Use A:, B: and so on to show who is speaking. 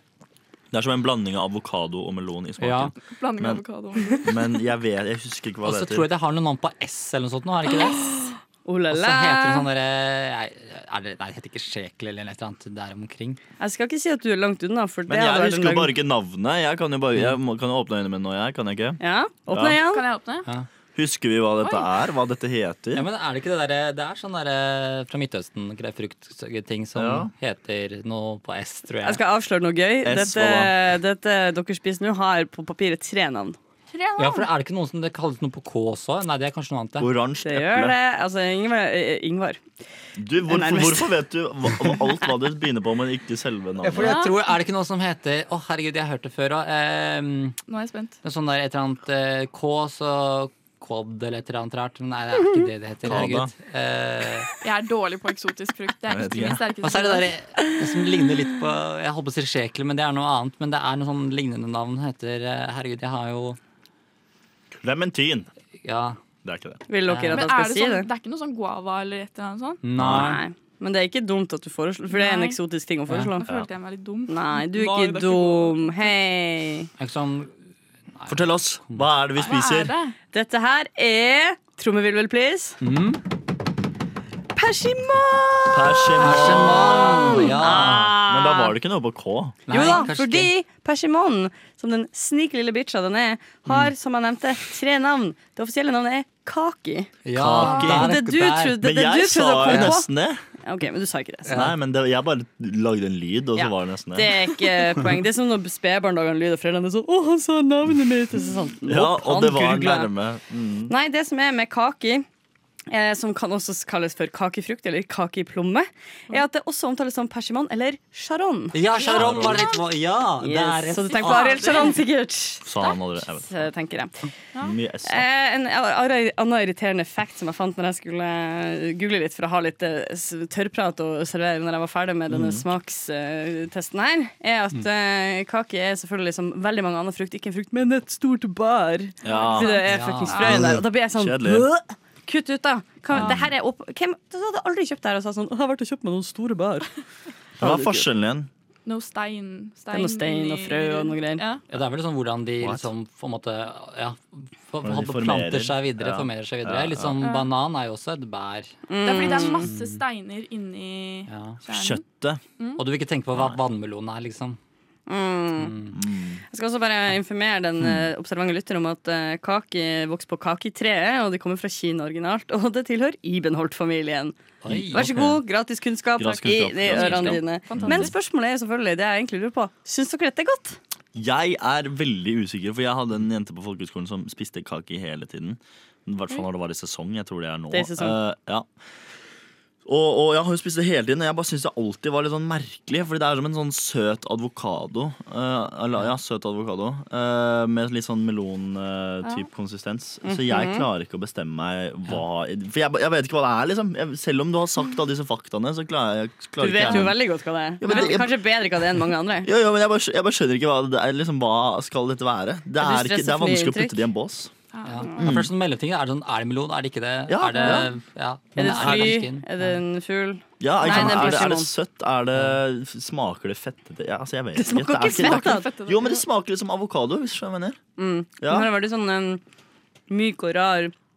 A: Det er som en blanding av avokado og melon i
B: Ja.
A: smaken.
C: Blanding av
A: Men-
C: avokado.
A: Men jeg vet, jeg husker ikke hva
B: Og så
A: det
B: tror
A: heter.
B: jeg det har noe navn på S eller noe sånt nå, er det ikke det?
D: Oh la
B: Og så
D: la.
B: heter det sånn derre er det- Nei, det heter ikke sjekel eller et eller annet der omkring.
D: Jeg skal ikke si at du er langt unna, for det
A: Men jeg
D: hadde vært
A: husker jo
D: en løgn.
A: bare ikke navnet. Jeg kan jo bare, jeg må, kan jo åpne øynene mine nå, jeg. Kan jeg ikke?
D: Ja, åpne
A: Ja.
D: igjen.
C: Kan jeg åpne?
A: Husker vi hva dette er? Hva dette heter?
B: Ja, men er det ikke det derre Det er sånn derre fra Midtøsten, gre- fruktting som
A: Ja.
B: heter noe på S, tror
D: Jeg
B: jeg.
D: skal avsløre noe gøy.
A: S,
D: Dette, dette dere spiser nå, har på papiret tre navn.
C: Tre
B: Ja,
C: navn.
B: for er det ikke noe som det kalles noe på K også? Nei, det er kanskje noe annet. det.
A: Oransje
D: Det gjør
A: eple.
D: det. Altså, Ingvar. eh, Ingvar.
A: Du, hvorfor,
D: Nærmest.
A: hvorfor vet du hva, om alt hva det begynner på, men ikke selve
B: Ja,
A: navnet?
B: for jeg tror, Er det ikke noe som heter Å, herregud, jeg har hørt det før eh, òg.
C: Nå er jeg spent.
B: Noe sånn der et eller annet eh, K, så Quad eller et eller annet rart. Men nei, det er ikke det det heter.
A: Kada.
B: Herregud. Eh,
C: Jeg er dårlig på eksotisk frukt. Det er
A: Jeg vet
C: ikke
A: ikke.
C: min sterkeste
B: og så er det der eh, som ligner litt på Jeg holdt på å si sjekel, men det er noe annet. Men det er noe sånn lignende navn heter eh, Herregud, jeg har jo
A: Clementin.
B: Ja.
A: Det er ikke det.
D: Vil dere at
C: Men
D: jeg
C: er
D: skal
C: det,
D: si
C: sånn,
D: det?
C: det er ikke noe sånn guava eller et eller annet sånt?
B: Nei.
D: Nei. Men det er ikke dumt at du foreslår, for det er en
C: Nei.
D: eksotisk ting å
C: Nå
A: Mm.
D: foreslå.
C: følte jeg meg litt dum.
D: Nei, du er
C: Nei, det er
D: ikke
C: ikke
D: dum. Hei.
B: Er ikke sånn
A: Fortell oss. Hva er det vi
C: Hva
A: spiser?
C: er det?
D: Dette her er Trommevirvel, please.
B: Mhm.
D: Persiman!
A: Persiman.
B: Persiman, ja.
A: Men da var det ikke noe på K.
B: Nei,
D: jo da,
B: kanskje
D: fordi
B: ikke.
D: persimonen, som den snike lille bitcha den er,
B: Mm.
D: har, som jeg nevnte, tre navn. Det offisielle navnet er Kaki.
B: ja,
A: Kake.
B: der-
D: Og det du
B: der.
D: trodde, det
A: Men jeg
D: du
A: sa
D: trodde å
A: jo
D: komme på
A: nesten det.
D: OK, men du sa ikke det. Så.
A: Nei, men det, jeg bare lagde en lyd, og så
D: Ja.
A: var det nesten
D: Det
A: det.
D: er ikke poeng. Det er som når spedbarn lager en lyd, og foreldrene er sånn 'Å, han sa navnet mitt!' Og så sånn,
A: Ja,
D: «Nope,
A: og
D: han
A: det var
D: googlet.»
A: nærme. Mm.
D: Nei, det som er med kaki eh, som kan også kalles for kakefrukt eller kakeplomme, er at det også omtales som persimann eller charon.
B: Ja, Sharon var litt må- Ja, det er
D: Yes, så du tenker på Ariel Charon, sikkert.
A: Sa han allerede. Jeg vet.
D: Så tenker jeg.
A: ikke. Mye S.
D: Eh, en ar- annen irriterende fact som jeg fant når jeg skulle eh, google litt for å ha litt eh, s- tørrprat og servere når jeg var ferdig med denne smakstesten her, er at eh, kake er selvfølgelig som veldig mange andre frukt, ikke en frukt, men et stort bar.
A: Ah, Ja.
D: Fordi det er
B: Ja.
D: fuckings frø inni der. Og da blir jeg sånn
A: Kjedelig.
D: «Åh, Kutt ut, da. Hva, det her er opp... Hvem du hadde aldri kjøpt det her og sa sånn «Åh, 'Jeg har vært og kjøpt meg noen store bær'.
A: Hva er forskjellen igjen?
C: Noe stein. stein
D: Det er noe stein og
C: inni-
D: frø og noe greier.
C: Ja.
B: Ja, det er vel sånn hvordan de liksom på en måte ja, for,
A: Hvordan de
B: for-
A: formerer.
B: planter seg videre,
A: Ja.
B: formerer seg videre.
A: Ja,
B: Litt sånn banan er jo også et bær.
C: Det er fordi det
D: Mm.
C: er masse steiner inni
B: Ja.
C: kjernen.
A: Kjøttet.
B: Og du vil ikke tenke på hva vannmelon er, liksom.
A: Mm.
D: Mm. Jeg skal også bare informere den eh, observante lytter om at eh, kake vokser på kaketreet, og de kommer fra Kina originalt, og det tilhører Ibenholt-familien.
B: Oi,
D: Vær så
A: ok.
D: god, gratis kunnskap
A: Gratis
D: i
A: kunnskap,
D: de
A: gratis
D: ørene
A: kunnskap.
D: dine.
C: Fantastisk.
D: Men spørsmålet er jo selvfølgelig, det jeg egentlig lurer på, syns dere dette er godt?
A: Jeg er veldig usikker, for jeg hadde en jente på folkehøyskolen som spiste kake hele tiden. I hvert fall når det var i sesong. Jeg tror det er nå.
D: Det er sesong.
A: Eh, ja. Og, og jeg har jo spist det hele tiden, og jeg bare syns det alltid var litt sånn merkelig. Fordi det er som en sånn søt avokado. eh, eller, ja, søt avokado. eh, med litt sånn melon-type konsistens.
D: Mhm.
A: Så jeg klarer ikke å bestemme meg hva For jeg, jeg vet ikke hva det er, liksom. Jeg, selv om du har sagt alle disse faktaene, så klarer jeg klarer
D: Du
A: ikke jeg
D: vet jo veldig godt hva det er.
A: Ja,
D: Du
A: men
D: vet
A: det-
D: kanskje bedre hva det er enn mange andre.
A: ja, ja, men jeg bare, skj- jeg bare skjønner ikke hva det er. Liksom, hva skal dette være? Det
D: Er
A: er,
D: du
A: ikke, det
D: stresset
A: er
D: for
A: vanskelig å
D: mye
A: putte det i en bås.
B: Ja. Ja, for det er sånn mellomting. Er det sånn er det melon, er det ikke det?
A: Ja,
B: er det, ja.
D: Er
B: Men
D: det et
B: er det
D: fly?
B: ikke-
D: Er det en fugl?
A: Ja,
D: Nei,
A: ikke, sant?
D: det blir
A: er, det, er det
D: ikke
A: søtt? Er det, smaker det fettete? Ja, altså, jeg vet
D: Det smaker
A: er
D: ikke fett, altså. da.
C: Fett, det der.
A: Jo, men det smaker litt som avokado. Hvis du skjønner hva jeg mener.
D: Den
A: Ja.
D: har veldig sånn um, myk og rar